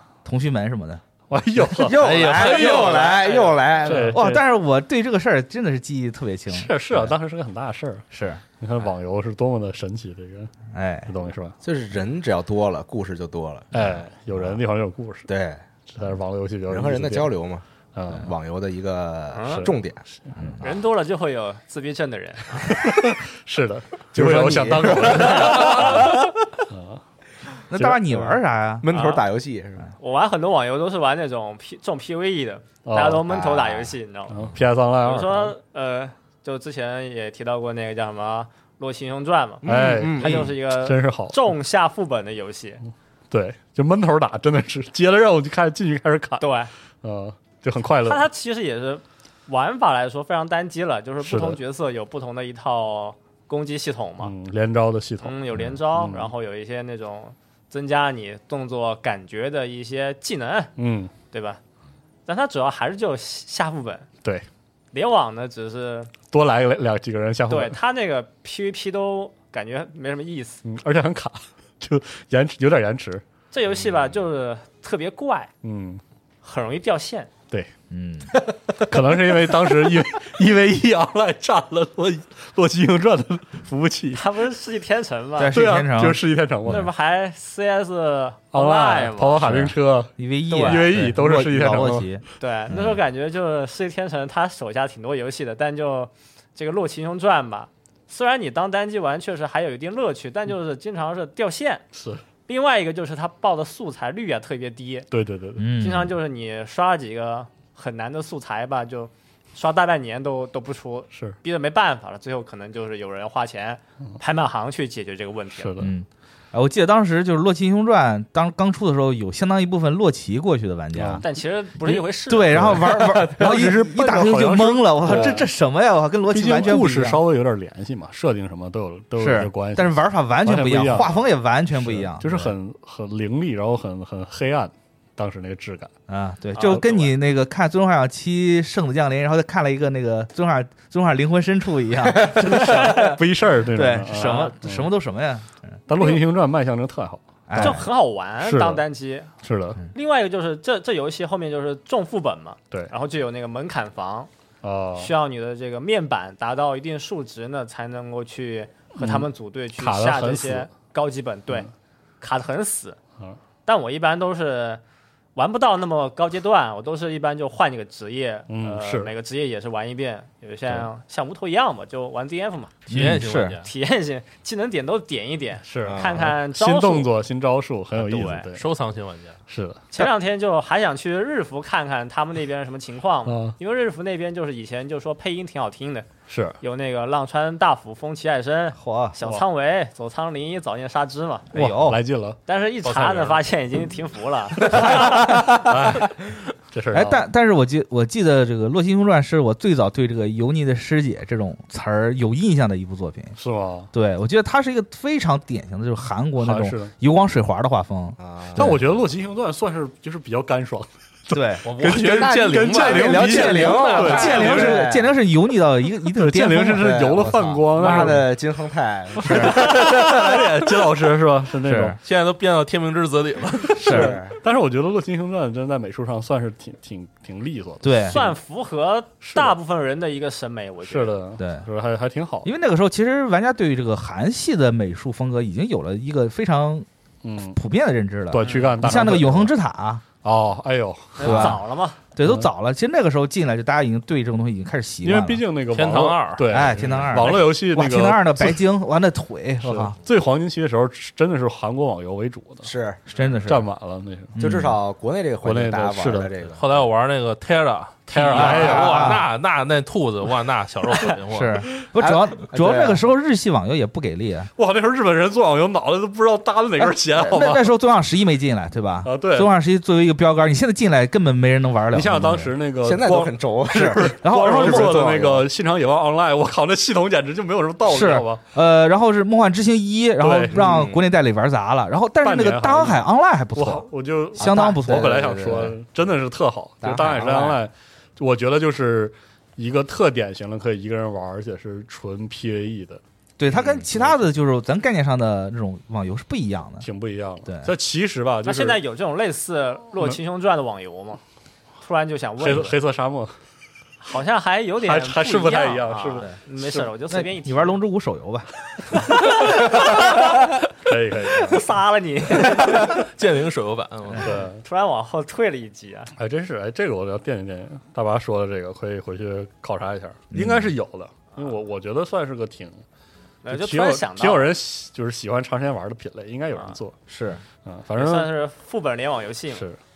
同须门什么的。 哎呦，又哎呀来哎呦又来又来，这哇！这但是我对这个事儿真的是记忆特别清，是是啊，当时是个很大的事儿。是，你看网游是多么的神奇，这个哎这，东西是吧？就是人只要多了，故事就多了。哎，有人的地方就有故事，对，这才是网络游戏比较人和人的交流流嘛，啊。网游的一个是重点。人多了就会有自闭症的人，是的，就就是是说我你想当狗。那大你玩啥呀？闷头打游戏是吧？啊我玩很多网游都是玩那种 P 重 PVE 的，哦大家都闷头打游戏，你知道吗？ PS 比嗯 Online 如二，说呃，就之前也提到过那个叫什么《洛奇英雄传》嘛，哎，它就是一真个是嗯好，重下副本的游戏，对，就闷头打，真的是接了任务就开始进去开始砍， 对，嗯，就很快乐它。它其实也是玩法来说非常单机了，就是是不的同角色有不同的一套攻击系统嘛，嗯，连招的系统，嗯，有连招，嗯然后有一些那种增加你动作感觉的一些技能，嗯，对吧？但它主要还是就下副本，对，联网呢只是多来两两几个人下副对本，它那个 PVP 都感觉没什么意思。嗯，而且很卡，就延迟有点延迟，这游戏吧，就是特别怪，嗯，很容易掉线。嗯，可能是因为 当时一一 v 一 online 占了洛《洛基英雄传》的服务器，它不是世纪天辰吗？对，是对天啊，成，就是世纪天城嘛那不还 CS ，online 跑 Online 吗？跑卡丁车，一 v 一，啊对 1v1 都是洛世纪天老成洛嘛奇，对，那时候感觉就是世纪天辰，他手下挺多游戏的，但就这个《洛奇英雄传》吧，虽然你当单机玩确实还有一定乐趣，但就是经常是掉线。是另外一个就是它报的素材率也特别低，对对对对，嗯，经常就是你刷几个很难的素材吧，就刷大半年都都不出，是逼得没办法了，最后可能就是有人花钱拍卖行去解决这个问题了。是的，嗯。哎，我记得当时就是《洛奇英雄传》当刚出的时候，有相当一部分洛奇过去的玩家啊，但其实不是一回事。对，然后玩 玩，然后一当时一打开就懵了，我操，这这什么呀？我靠，跟洛毕奇完竟全故不一事样稍微有点联系嘛，设定什么都有都有一是些关系，但是玩法完全不完全一不一样样，画风也完全不一样，就是很很凌厉，然后很很黑暗，当时那个质感。啊，对，啊就跟你那个看《最终幻想七：圣子降临》，然后再看了一个那个《最终幻想最终幻想灵魂深处》一 样，不一事儿那种对的。，什啊么什么都什么呀，但《洛神英雄传》卖相真特好，哎就很好玩是，的当单机。是的，嗯另外一个就是这这游戏后面就是重副本嘛，嗯对然后就有那个门槛房，啊，需要你的这个面板达到一定数值呢，才能够去和他们组队去嗯卡得下很这死些高级本，对，卡的很死嗯。但我一般都是玩不到那么高阶段，我都是一般就换一个职业，嗯呃是每个职业也是玩一遍，有像像无头一样嘛，就玩 DF 嘛，体嗯验型是玩家，体验性技能点都点一点，是嗯啊看看招新数动作、新招数，很啊有意思对，对，收藏型玩家，是的，前两天就还想去日服看看他们那边什么情况嘛，嗯因为日服那边就是以前就说配音挺好听的，是有那个浪川大辅、风崎爱生、嚯，小仓唯、佐仓绫一、早见沙织嘛。哎呦哇，来劲了，但是，一爆菜查园呢，儿发现已经停服了。这事儿啊哎，让但但是我记我记得这个《洛基英雄传》是我最早对这个“油腻的师姐”这种词儿有印象的一部作品。是吗？对，我觉得它是一个非常典型的，就是韩国那好像是种的油光水滑的画风。啊，但我觉得《洛奇英雄传》算是就是比较干爽，对，我我觉得跟剑灵跟吧剑灵聊比剑灵对了，剑灵是剑灵是油腻到一个一定剑巅灵峰是了。是油了泛光，啊妈那是的金亨 泰，哎金老师是 吧？是那种是。现在都变到天命之子里了，是，但是我觉得《洛奇英雄传》真的在美术上算是挺挺挺利索的，对，算符合 是的大部分人的一个审美，我觉是得。的，对就是还还挺好的，因为那个时候其实玩家对于这个韩系的美术风格已经有了一个非常嗯，普遍的认知了。短躯干，你大像那个长腿《永恒之塔哦，哎呦，那对吧早了嘛，》，对，都早了。其实那个时候进来就大家已经对这种东西已经开始习嗯因惯了。为毕竟那个天网络堂二对，哎，天堂二，网络游戏那哇，个天堂二 的白鲸，哇，那腿，我是的靠，最黄金期的时候，真的是韩国网游为主的，是，真的是占满了那是。嗯就至少国内这个环国内境的大家是玩的这个，后来我玩那个 Terra。Terra，哎呀哇，那那那兔子，哇，那小肉腿，哇是。我主要哎主要对啊那个时候日系网游也不给力，啊哇，那时候日本人做网游脑袋都不知道搭在哪 根弦，好那吗？那时候《纵向十一》没进来，对吧？啊对纵向十一》作为一个标杆，你现在进来根本没人能玩了。你想想当时那个现在都呃光很 轴，是然后日光然后荣是本做的做那个《信长野望 Online》，我靠，那系统简直就没有什么道理，是好吧？呃，然后是《梦幻之星一》，然后对让国内代理玩砸了，然后但是那半个年《大航海 Online》还不我错，我就相当不错。我本来想对对说对，真的是特好，就打《大海海山 Online online》，我觉得就是一个特典型的可以一个人玩，而且是纯 PVE 的，对它跟其他的就是咱概念上的那种网游是不一样的。挺不一样的。对但其实吧，就那是嗯现在有这种类似《洛奇兄传》的网游吗？突然就想问黑一色问，黑色沙漠好像还有点还还是不不太一一样啊是不是没事儿，我就那随便一提。你玩《龙之谷》手游吧，可以 可以，可以杀了你！ 剑灵手游版，嗯对。突然往后退了一级啊，哎，真是哎，这个我要惦记惦记。大巴说的这个，可以回去考察一下，应该是有的。因为我我觉得算是个挺我哎就突挺有然想挺有到，啊人喜就是喜欢长时间玩的品类，应该有人做。是嗯，反也算正是副本联网游戏嘛。是